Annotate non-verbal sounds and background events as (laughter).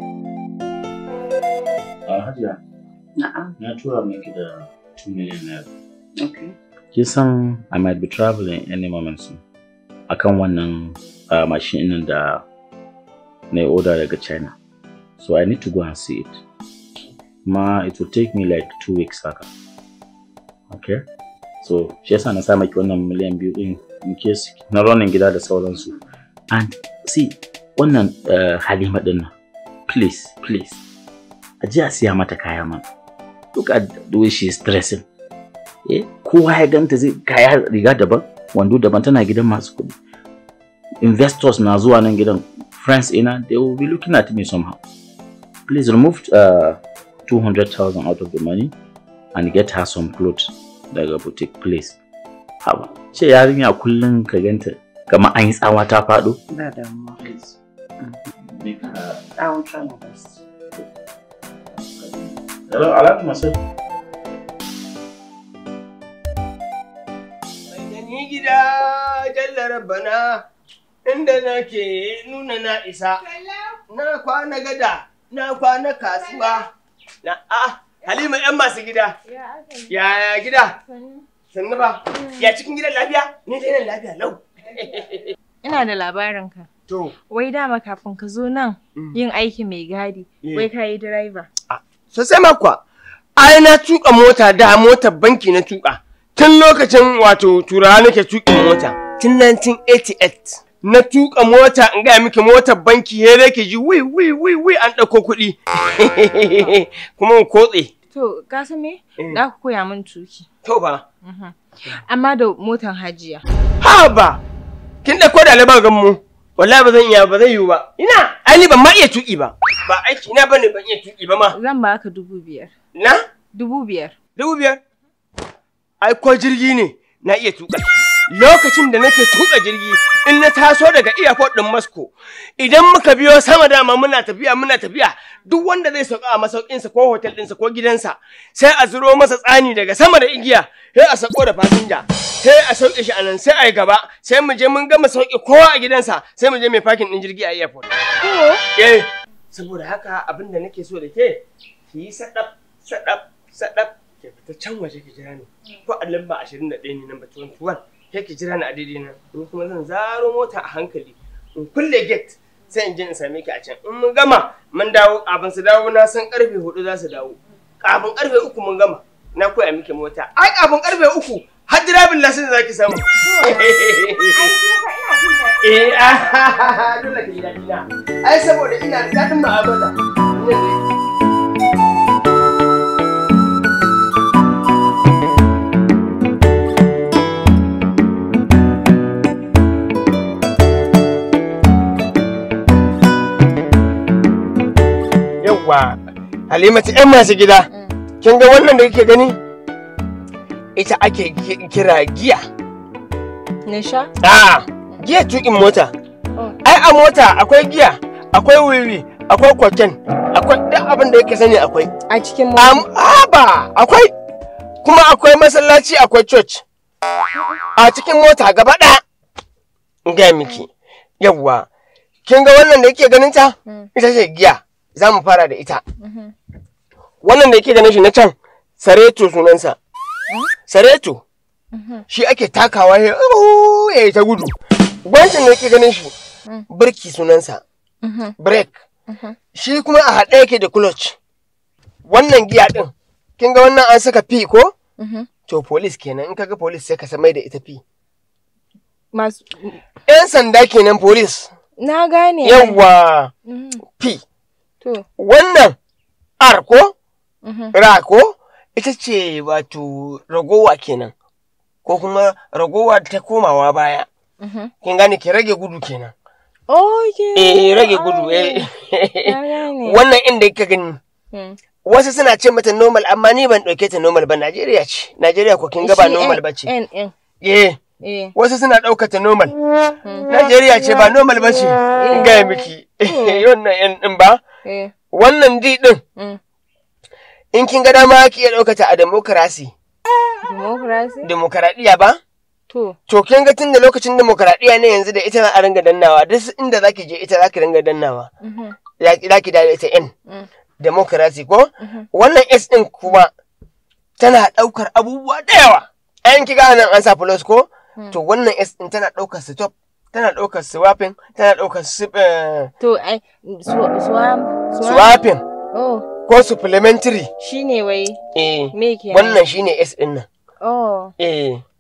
a hajiya Na'am. na tura miki da 2 million naira Okay. kin san i might be traveling any moment soon akan wannan uh, machine ɗin da na yi order daga china so i need to go and see it ma it will take me like two weeks haka. Okay? So shi yasa na sa maki wannan miliyan biyu din in case na running gida da sauransu. And see wannan uh, halima ɗin nan please please a ji a siya mata kaya man look at the way she is dressing. Eh kowa ya ganta zai kaya riga daban wando daban tana gidan masu kuɗi. Investors na zuwa nan gidan friends ina they will be looking at me somehow. Please remove uh, 200,000 out of the money and get her some clothes daga boutique please haba ce yarinya kullum ka ganta kamar an yi tsawa ta faɗo Ba damuwa. I will try my best. hello alhaji masud Mai ni gida jalla rabbana inda nake nuna na isa. Na kwana gada, na kwana kasuwa. Na a Halima yan masu gida. Ya gida? Sannu ba. Ya cikin gidan lafiya? Ni dai nan lafiya lau. (laughs) Ina da labarinka. To, Wai dama kafin ka zo nan Mm. yin aiki mai gadi, Yeah. wai ka yi driver. sosai ma kuwa. Ai na tuka mota da motar banki na tuka. Tun lokacin wato turawa nake tuƙin mota. Tun 1988. Na tuka mota in gaya miki motar banki ya rake ji wi wi wi wi an ɗauko kuɗi. (laughs) Kuma in kotse. To, ka san me? Mm. Za ka koya min tuƙi. To ba. Amma da motan hajiya. Ha ba. Kin ɗauko da albagan mu. Wallahi ba zan iya ba zai yiwu ba. Ina ai ni ban ma iya tuƙi ba. Ba aiki na ba ne ban iya tuƙi ba ma. Zan baka dubu biyar. Na? Dubu biyar. Dubu biyar? Ai, ko jirgi ne na iya shi. Lokacin da nake tuƙa jirgi, in na taso daga airport ɗin Moscow, idan muka biyo sama dama muna tafiya muna tafiya, duk wanda zai sauka a masaukinsa ko hotel ɗinsa ko gidansa, sai a zuro masa tsani daga sama da igiya, sai a sako da fasinja, sai a sauke shi a nan, sai a yi gaba, sai mu je mun gama sauke kowa a gidansa, sai mu je mai fakin ɗin jirgi a airport. Eh, saboda haka abin da nake so da ke, ki yi saɗaf, saɗaf, saɗaf, ke fita can waje ki jira ni. Ko a lamba ashirin da ɗaya ne namba 21, ke ki jira ni a daidai nan. Ni kuma zan zaro mota a hankali, in kulle gate, sai in je in same ki a can. In mun gama, mun dawo, kafin su dawo na san ƙarfe huɗu za su dawo. Kafin ƙarfe uku mun gama, na koya miki mota. Ai kafin ƙarfe uku, har dirabin lasin za ki samu. Eh, (laughs) dole ka ji daɗi na. Ai saboda ina da daɗin mu'amala. Yawwa, Halimatu ‘yan masu gida, kin ga wannan da kike gani? Ita ake ki- kira giya. Nisha? Ah, giya tuƙin mota. Oh. Ai a mota akwai giya, akwai wiwi, akwai kwaken, akwai duk abin da yake sani akwai. A cikin Am, ba, akwai. Kuma akwai masallaci akwai church. A cikin mota gaba ɗaya. in gaya miki yawwa kin ga wannan da yake ganin ta Mm. ita ce giya za mu fara da ita. Mhm. wannan da yake ganin shi na can sareto sunansa. Sareto? Mhm. shi ake takawa ya ya yi ta gudu. Wancan da yake ganin shi Mm. birki sunansa. Mhm. break. Shi kuma a haɗe yake da clutch. Wannan giya ɗin kin ga wannan an saka fi ko? To police kenan in kaga police sai ka san mai da ita fi Masu yan sanda kenan police. Na gane. yawwa. Fi To. Wannan r ko? Mhm. ra ko? Ita ce wato ragowa kenan ko kuma ragowa ta komawa baya. Mhm. kin gane ki rage gudu kenan. Okay. eh rage gudu eh. (laughs) wannan inda kika gani. Mm. wasu suna ce mata normal amma ni ban ɗauke ta normal ba. Najeriya ce. Najeriya ko kin ga ba Shi normal ba ce. Eh. Eh. wasu suna ɗaukar ta normal. Mm. Najeriya ce ba normal ba ce. In gaya miki. (laughs) Wannan yan ɗin ba. Eh. Wannan D ɗin Mm. in kin ga dama ki iya ɗaukar ta a Democracy? demokaradiyya ba To. to kin ga tun da lokacin demokaradiyya ne yanzu da ita za a ringa dannawa duk inda zaki je ita zaki ringa dannawa Mhm. zaki da ita N Mm. democracy ko Mhm. wannan S ɗin kuma tana ɗaukar abubuwa da yawa ayan kiga nan an sa plus ko Mm. to wannan S ɗin tana ɗaukar stop tana ɗaukar swapping tana ɗaukar eh, To ai swapping. Oh, ko supplementary. Shine wai. Eh. Me ke wannan shine S ɗin nan. Oh, eh.